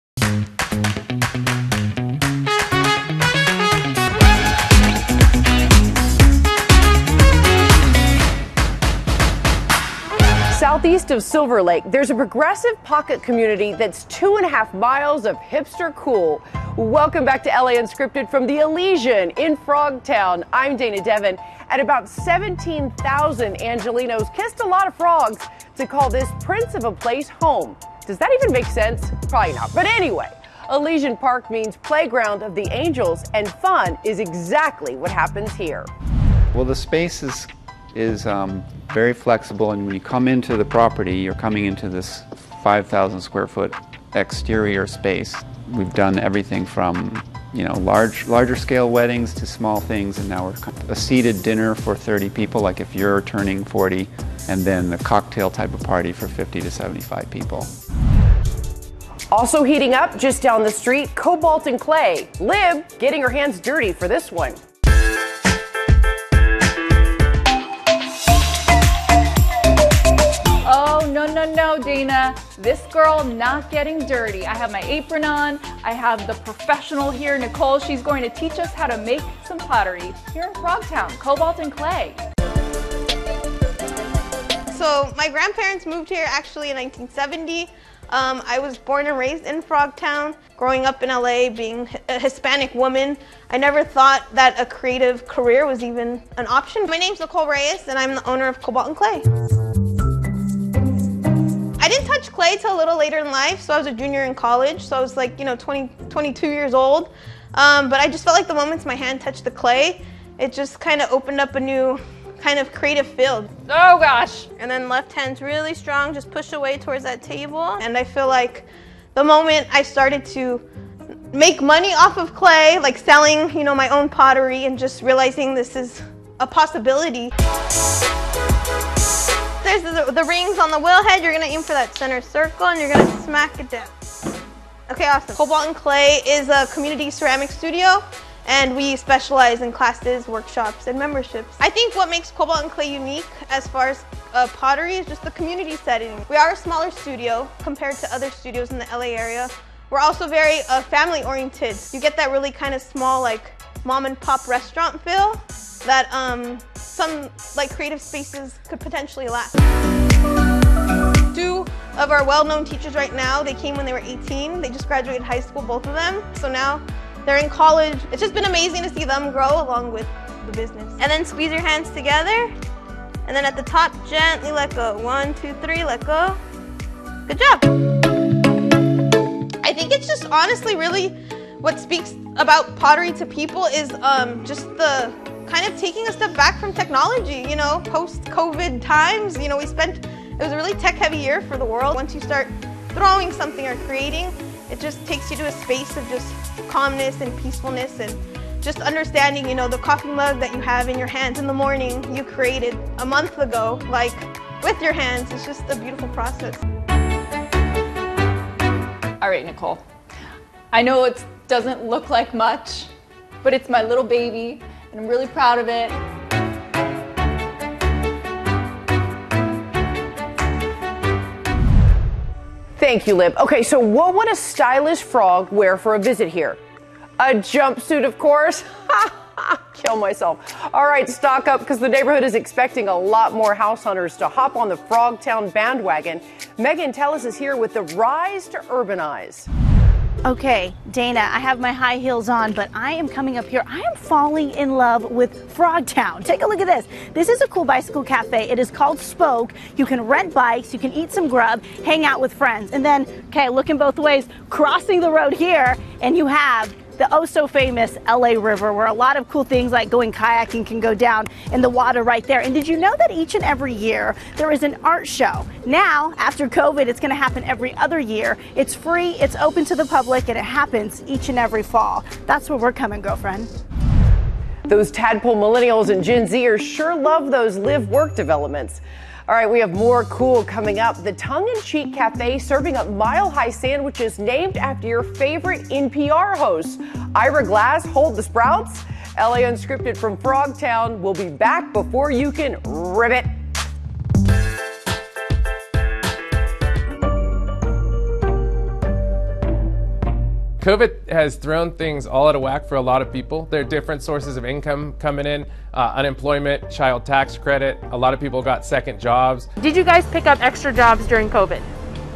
Southeast of Silver Lake, there's a progressive pocket community that's two and a half miles of hipster cool. Welcome back to LA Unscripted from the Elysian in Frogtown. I'm Dana Devon. At about 17,000 Angelenos kissed a lot of frogs to call this prince of a place home. Does that even make sense? Probably not. But anyway, Elysian Park means playground of the angels, and fun is exactly what happens here. Well, the space is, is um, very flexible, and when you come into the property, you're coming into this 5,000 square foot exterior space. We've done everything from you know large, larger scale weddings to small things, and now we're a seated dinner for 30 people, like if you're turning 40, and then the cocktail type of party for 50 to 75 people. Also heating up just down the street, Cobalt and Clay. Lib getting her hands dirty for this one. No, no, no, Dana. This girl not getting dirty. I have my apron on. I have the professional here, Nicole. She's going to teach us how to make some pottery here in Frogtown, Cobalt and Clay. So my grandparents moved here actually in 1970. Um, I was born and raised in Frogtown. Growing up in LA, being a Hispanic woman, I never thought that a creative career was even an option. My name's Nicole Reyes, and I'm the owner of Cobalt and Clay. I didn't touch clay till a little later in life, so I was a junior in college, so I was like, you know, 20, 22 years old. Um, but I just felt like the moments my hand touched the clay, it just kind of opened up a new kind of creative field. Oh gosh. And then left hand's really strong, just push away towards that table. And I feel like the moment I started to make money off of clay, like selling, you know, my own pottery and just realizing this is a possibility. There's the, the rings on the wheel head. You're gonna aim for that center circle and you're gonna smack it down. Okay, awesome. Cobalt and Clay is a community ceramic studio and we specialize in classes, workshops, and memberships. I think what makes Cobalt and Clay unique as far as uh, pottery is just the community setting. We are a smaller studio compared to other studios in the LA area. We're also very uh, family oriented. You get that really kind of small like mom and pop restaurant feel that um, some like creative spaces could potentially lack. Two of our well-known teachers right now, they came when they were 18. They just graduated high school, both of them. So now they're in college. It's just been amazing to see them grow along with the business. And then squeeze your hands together. And then at the top, gently let go. One, two, three, let go. Good job. I think it's just honestly really what speaks about pottery to people is um, just the kind of taking a step back from technology, you know, post-COVID times, you know, we spent, it was a really tech-heavy year for the world. Once you start throwing something or creating, it just takes you to a space of just calmness and peacefulness and just understanding, you know, the coffee mug that you have in your hands in the morning you created a month ago, like with your hands. It's just a beautiful process. All right, Nicole. I know it doesn't look like much, but it's my little baby, and I'm really proud of it. Thank you, Lib. Okay, so what would a stylish frog wear for a visit here? A jumpsuit, of course. Kill myself. All right, stock up because the neighborhood is expecting a lot more house hunters to hop on the Frogtown bandwagon. Megan Tellis is here with the rise to urbanize. Okay, Dana, I have my high heels on, but I am coming up here. I am falling in love with Frogtown. Take a look at this. This is a cool bicycle cafe. It is called Spoke. You can rent bikes, you can eat some grub, hang out with friends. And then, okay, looking both ways, crossing the road here, and you have the oh so famous LA River, where a lot of cool things like going kayaking can go down in the water right there. And did you know that each and every year there is an art show? Now, after COVID, it's going to happen every other year. It's free, it's open to the public, and it happens each and every fall. That's where we're coming, girlfriend. Those tadpole millennials and Gen Zers sure love those live work developments. All right, we have more cool coming up. The Tongue in Cheek Cafe serving up mile high sandwiches named after your favorite NPR hosts. Ira Glass, Hold the Sprouts. LA Unscripted from Frogtown will be back before you can ribbit. COVID has thrown things all out of whack for a lot of people. There are different sources of income coming in uh, unemployment, child tax credit. A lot of people got second jobs. Did you guys pick up extra jobs during COVID?